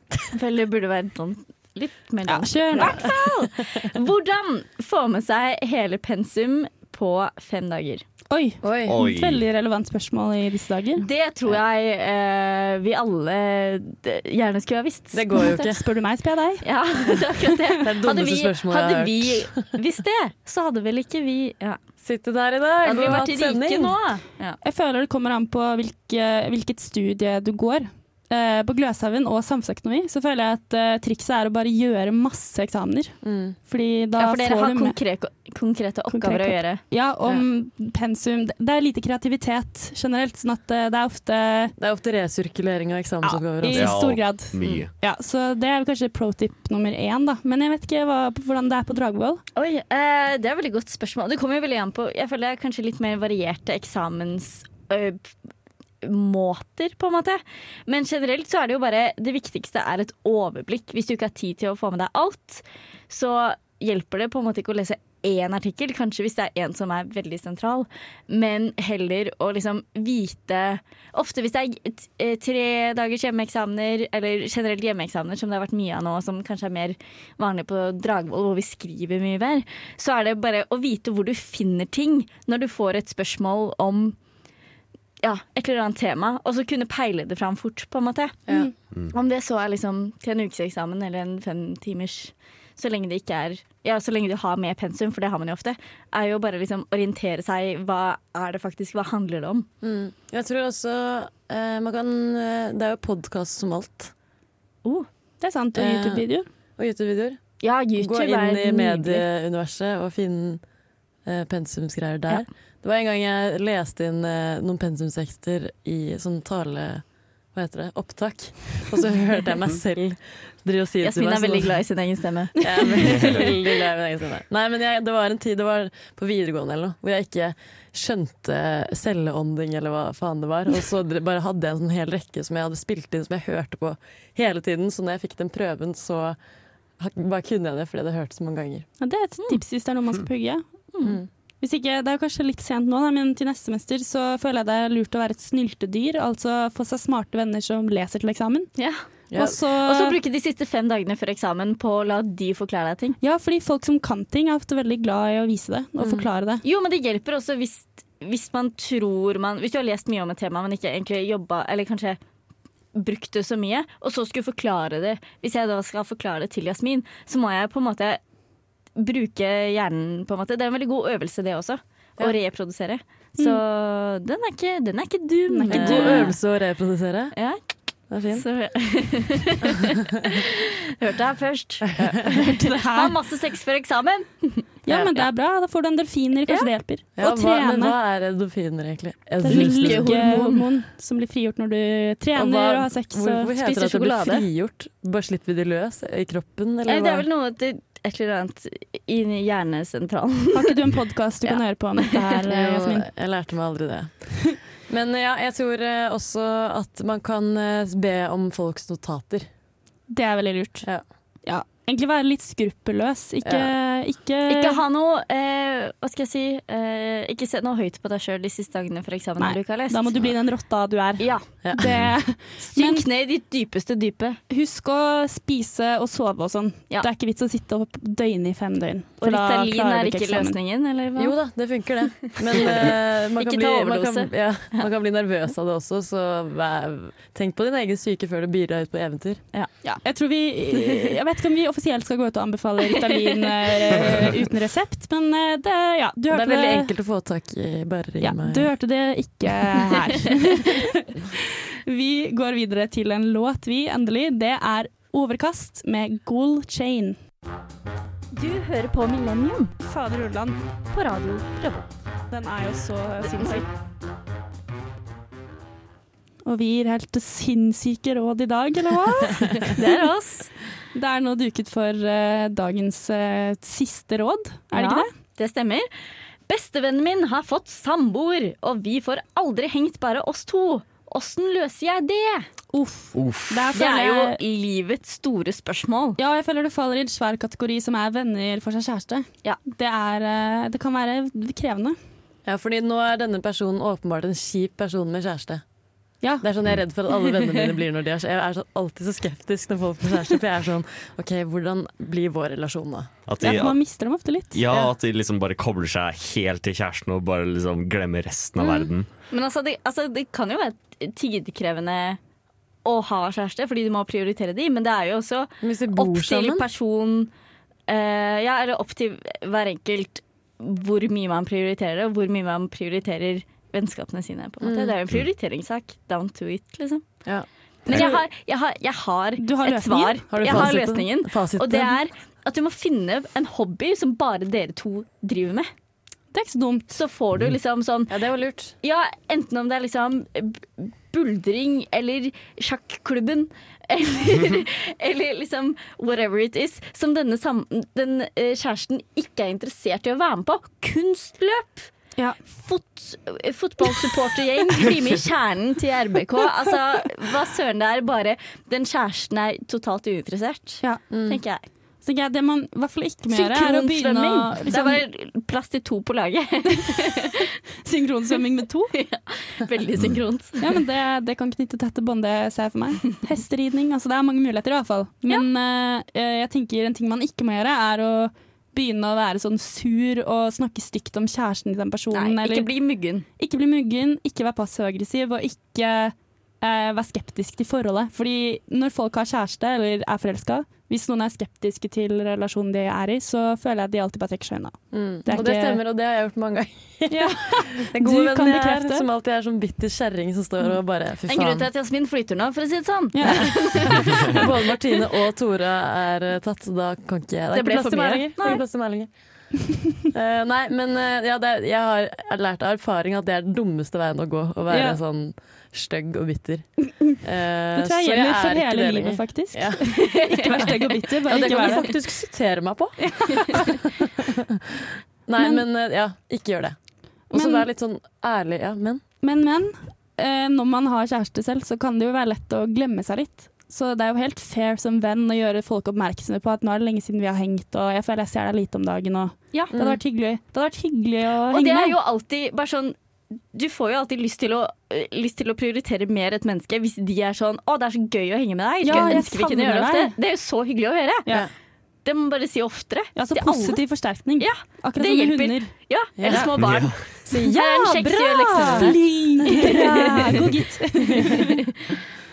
Vel, det burde være sånn litt mer Ja, langt. kjør nå. Hvordan få med seg hele pensum på fem dager? Oi. Oi. Oi. Veldig relevant spørsmål i disse dager. Det tror jeg eh, vi alle eh, gjerne skulle ha visst. Det går jo ikke. Spør du meg, spør jeg deg. Ja, det er akkurat det. Det er det Hadde dummeste vi, spørsmålet hadde vi jeg har hørt. visst det, så hadde vel ikke vi ja. Sitter der i dag Hadde vi og vært hatt sending. rike nå? Ja. Jeg føler det kommer an på hvilke, hvilket studie du går. Eh, på Gløshaugen og samfunnsøkonomi så føler jeg at eh, trikset er å bare gjøre masse eksamener. Mm. Fordi da ja, for dere får har du med konkrete, konkrete oppgaver Konkrete å gjøre. Ja, om pensum Det det er lite kreativitet generelt, sånn at eh, det er ofte Det er ofte resirkulering av altså. eksamensoppgaver. Mm. i også. Ja. stor grad. Mye. Ja, så det er jo kanskje pro tip nummer én, da. Men jeg vet ikke hva, hvordan det er på Dragvoll. Oi, eh, det er veldig godt spørsmål. Det kommer jo veldig an på Jeg føler det er kanskje litt mer varierte eksamensmåter, på en måte. Men generelt så er det jo bare Det viktigste er et overblikk. Hvis du ikke har tid til å få med deg alt, så hjelper det på en måte ikke å lese én artikkel, kanskje hvis det er en som er veldig sentral, men heller å liksom vite Ofte hvis det er eh, tre dagers hjemmeeksamener, eller generelt hjemmeeksamener som det har vært mye av nå, som kanskje er mer vanlig på Dragvoll, hvor vi skriver mye mer, så er det bare å vite hvor du finner ting når du får et spørsmål om ja, et eller annet tema, og så kunne peile det fram fort, på en måte. Ja. Om det så er liksom til en ukeseksamen eller en femtimers, så lenge det ikke er Ja, så lenge du har med pensum, for det har man jo ofte, er jo bare liksom orientere seg. Hva er det faktisk, hva handler det om? Mm. Jeg tror også eh, man kan eh, Det er jo podkast som alt. Det er sant. Og Eh, YouTube-videoer. Og YouTube-videoer. Ja, YouTube Gå inn i er nydelig. medieuniverset og finn eh, pensumsgreier der. Det var en gang jeg leste inn eh, noen pensumstekster i sånn tale... Hva heter det? Opptak. Og så hørte jeg meg selv drive og si det til meg. Jasmin er veldig sånn- glad i sin egen stemme. Jeg er veldig glad i min egen stemme. Nei, men jeg, det var en tid, det var på videregående eller noe, hvor jeg ikke skjønte celleånding eller hva faen det var. Og så dre- bare hadde jeg en sånn hel rekke som jeg hadde spilt inn, som jeg hørte på hele tiden. Så når jeg fikk den prøven, så ha- bare kunne jeg det fordi jeg hadde hørt det så mange ganger. Mm. Ja, det er et tips hvis det er noe man skal pugge. Mm. Hvis ikke, det er jo kanskje litt sent nå, da, men til neste mester så føler jeg det er lurt å være et snyltedyr. Altså få seg smarte venner som leser til eksamen. Ja. Ja. Og så Og så bruke de siste fem dagene før eksamen på å la de forklare deg ting. Ja, fordi folk som kan ting, er ofte veldig glad i å vise det Mm. og forklare det. Jo, men det hjelper også hvis, hvis man tror man Hvis du har lest mye om et tema, men ikke egentlig jobba Eller kanskje brukt det så mye, og så skulle forklare det. Hvis jeg da skal forklare det til Jasmin, så må jeg på en måte bruke hjernen, på en måte. Det er en veldig god øvelse, det også. Å reprodusere. Så den er ikke, Mm. den er ikke dum. Den er En ikke god dum. Eh, øvelse å reprodusere. Ja, Det er fint. så Hørte det her først. Ha masse sex før eksamen. Ja, men det er bra. Da får du endorfiner, kanskje det hjelper. Ja, og hva, men trene. hva er endorfiner, egentlig? Det er sånn lykkehormon som blir frigjort når du Og trener og, hva- har sex Hvor, og hvor heter det spiser at det blir sjokolade. frigjort? Bare slipper vi de løs i kroppen, eller Nei, Det er vel noe at det, et eller annet i hjernesentralen. Har ikke du en podkast du kan høre på om dette her, Det er jo- Jasmin? Jeg lærte meg aldri det. Men ja, jeg tror eh, også at man kan eh, be om folks notater. Det er veldig lurt. Ja. Ja. Egentlig være litt skruppelløs. Ikke, ikke, Ikke ha noe eh, Hva skal jeg si? Eh, ikke sett noe høyt på deg sjøl de siste dagene for eksamen. Nei, når du ikke har lest. Da må du bli den rotta du er. ja. Det, Synk ned i ditt dypeste dype. husk å spise og sove og sånn. Ja. Det er ikke vits å sitte opp døgnet i fem døgn. Og for da Ritalin klarer er du ikke eksamen. løsningen, eller hva? Jo da, det funker det. Men eh, man, kan Ikke bli, ta man, kan, overdose. ja, man kan bli nervøs av det også, så vær- tenk på din egen syke før du byr deg ut på eventyr. Ja. Jeg, tror vi, jeg vet ikke om vi offisielt skal gå ut og anbefale Ritalin eh, uten resept, men eh, det, ja, du Det hørte er veldig enkelt å få tak i, bare ring Ja, meg. du hørte det ikke her. vi går videre til en låt, vi, endelig. Det er Overkast med Goal Chain. Du hører på Millennium Fader Ulland, på radio. Revolt. den er jo så sinnssyk. Og vi gir helt sinnssyke råd i dag, eller hva? Det er oss. Det er nå duket for eh, dagens eh, siste råd, er det ikke det? Ja, det stemmer. Bestevennen min har fått samboer, og vi får aldri hengt bare oss to. Åssen løser jeg det? Uff. Uff. Der Det er føler jo Altså, jeg- livets store spørsmål. Ja, jeg føler det faller i en svær kategori som er venner for seg kjæreste. Ja. Det, er, eh, det kan være krevende. Ja, fordi nå er denne personen åpenbart en kjip person med kjæreste. Ja. Det er sånn Jeg er redd for at alle vennene mine blir når de har kjæreste. Jeg er sånn, alltid så skeptisk når folk får kjæreste, for jeg er sånn OK, hvordan blir vår relasjon da? At Ja, de, for man mister dem ofte litt. ja, at de liksom bare kobler seg helt til kjæresten og bare liksom glemmer resten av verden. Men altså, det, altså, det kan jo være tidkrevende å ha kjæreste, fordi du må prioritere de, men det er jo også Men Hvis de opp bor til sammen? person eh, Ja, eller opp til hver enkelt hvor mye man prioriterer, og hvor mye man prioriterer vennskapene sine. på en måte. Det er jo en prioriteringssak. Down to it, liksom. Ja. Men jeg har, jeg har, jeg har Du har et løsningen? svar. Har du jeg har fasiten? løsningen. Fasiten? Og det er at du må finne en hobby som bare dere to driver med. Det er ikke så dumt. Så får du liksom sånn Ja, det var lurt. Ja, enten om det er liksom b- buldring eller sjakklubben eller, eller liksom whatever it is, som denne sam den, eh, kjæresten ikke er interessert i å være med på. Kunstløp! Ja. Fot eh, Fotballsupportergjeng, bli med i kjernen til RBK. Altså, hva søren det er, bare den kjæresten er totalt uinteressert, Ja. tenker jeg. Så tenker jeg, det man i hvert fall ikke må gjøre, er å begynne å Synkronsvømming. Det er liksom, bare plass til to på laget. Synkronsvømming med to. Veldig synkront. Ja, men det, det kan knytte tette bånd, det ser jeg for meg. Hesteridning. Altså, det er mange muligheter, i hvert fall. Men eh, jeg tenker en ting man ikke må gjøre, er å begynne å være sånn sur og snakke stygt om kjæresten til den Nei, personen. eller ikke bli muggen. Ikke bli muggen, ikke vær passiv-aggressiv, og ikke eh, vær skeptisk til forholdet. Fordi når folk har kjæreste eller er forelska, hvis noen er skeptiske til relasjonen de er i, så føler jeg at de alltid bare trekker seg unna. Det er Mm. og det ikke- stemmer, og det har jeg gjort mange ganger. Ja. Det er gode Du kan venner jeg bekrefte. har, som alltid er sånn bitter kjerring som står og bare Fy En grunn faen. til at Jasmin flyter nå, for å si det sånn. Ja. Både Martine og Tora er eh, tatt, så da kan ikke jeg Det Det er ble ikke plass for til meg mye. lenger. Det er ikke plass til meg lenger. Eh, nei, men eh, ja, det, er- jeg har lært av erfaring at det er den dummeste veien å gå. Å være Ja. sånn stygg og bitter. Eh, Det tror jeg gjelder for hele livet, faktisk. faktisk. Ja. Ikke vær stygg og bitter, Ja, bare det ikke kan vær du det. faktisk sitere meg på. Nei, men, eh, ja, ikke gjør det. Og så Men- vær litt sånn ærlig. Ja, men. Men, men. eh, Når man har kjæreste selv, så kan det jo være lett å glemme seg litt. Så det er jo helt fair som venn å gjøre folk oppmerksomme på at nå er det lenge siden vi har hengt, og jeg føler jeg ser deg lite om dagen, og Ja. det hadde vært hyggelig, det hadde vært hyggelig å Mm. Og det henge er med. jo alltid bare sånn Du får jo alltid lyst til å, øh, lyst til å prioritere mer et menneske hvis de er sånn 'Å, det er så gøy å henge med deg.' Ja, Skulle jeg ønske vi kunne savner gjøre det deg. ofte. Det er jo så hyggelig å høre. Ja. Det må man bare si oftere. Ja, så til alle. positiv forsterkning. Ja, Akkurat det som med hjelper. hunder. Ja, eller små barn. Si Her er en liksom. kjeks, gjør leksene. Flink! Bra! God gitt.